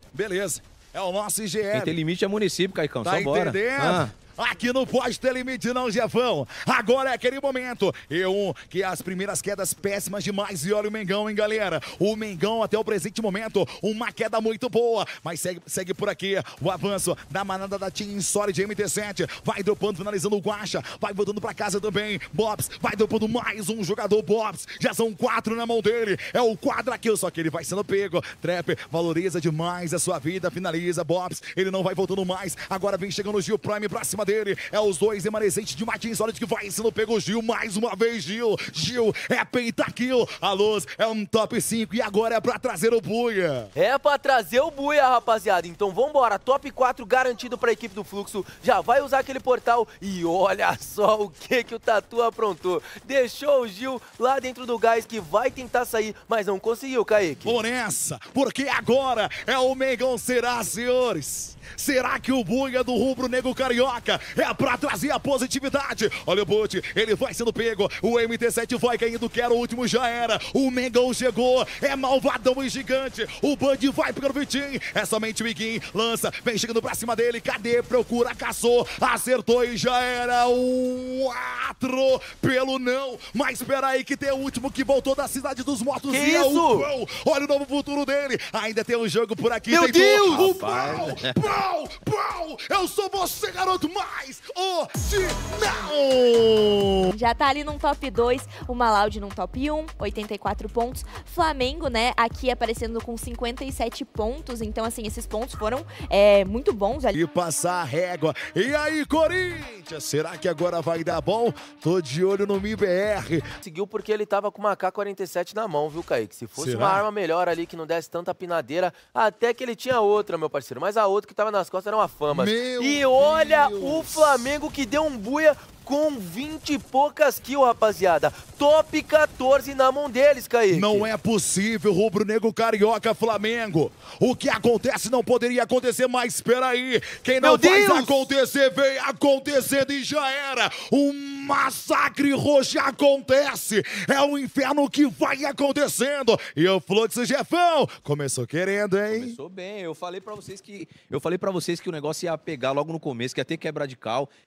Beleza. É o nosso Quem IGL. tem limite é município, Caicão. Tá Só bora. entendendo? Ah, Aqui não pode ter limite não, Jefão. Agora é aquele momento. E um, que as primeiras quedas péssimas demais. E olha o Mengão, hein, galera. O Mengão, até o presente momento, uma queda muito boa. Mas segue, segue por aqui o avanço da manada da Team Solid MT7. Vai dropando, finalizando o Guacha. Vai voltando pra casa também. Bobs vai dropando mais um jogador. Bobs, já são quatro na mão dele. É o quadra kill, só que ele vai sendo pego. Trap valoriza demais a sua vida. Finaliza, Bobs. Ele não vai voltando mais. Agora vem chegando o Gil Prime pra cima dele. É os dois remanescentes de Martins Solid que vai sendo pego. Gil, mais uma vez, Gil. Gil é pentakill. A luz é um top 5 e agora é pra trazer o Buia. É pra trazer o buia, rapaziada. Então vambora, top 4 garantido pra equipe do Fluxo. Já vai usar aquele portal e olha só o que que o Tatu aprontou. Deixou o Gil lá dentro do gás que vai tentar sair, mas não conseguiu, Kaique. Vou nessa, porque agora é o Mengão será, senhores. Será que o Buia do rubro negro carioca é pra trazer a positividade? Olha o boot, ele vai sendo pego, o MT7 vai caindo, que era o último, já era. O Mengão chegou, é malvadão e gigante. O Band vai pegando o Vitinho, é somente o Iguin, lança, vem chegando pra cima dele, cadê? Procura, caçou, acertou e já era o atro pelo não. Mas espera aí que tem o último que voltou da cidade dos mortos Que e é isso? o Pão. Olha o novo futuro dele. Ainda tem um jogo por aqui. Meu. Deus! O Pão, Pão, Pão. Eu sou você, garoto, mais original. Já tá ali num top 2, o Malaud num top 1, 84 pontos. Flamengo, né, aqui aparecendo com 57 pontos. Então, assim, esses pontos foram é, muito bons ali. E passar a régua. E aí, Corinthians? Será que agora vai dar bom? Tô de olho no MIBR. Conseguiu porque ele tava com uma K-47 na mão, viu, Kaique? Se fosse Será? uma arma melhor ali que não desse tanta pinadeira, até que ele tinha outra, meu parceiro. Mas a outra que tava nas costas era uma fama. Meu e olha Deus! O Flamengo que deu um buia com 20 e poucas kills, rapaziada. Top 14 na mão deles, Kaique. Não é possível, rubro-negro carioca Flamengo. O que acontece não poderia acontecer, mas espera aí. Quem não Meu faz Deus! acontecer, vem acontecendo e já era. Um massacre roxo acontece. É o inferno que vai acontecendo. E o Fluxo Jefão começou querendo, hein? Começou bem. Eu falei pra vocês que eu falei para vocês que o negócio ia pegar logo no começo, que ia ter quebra de cal.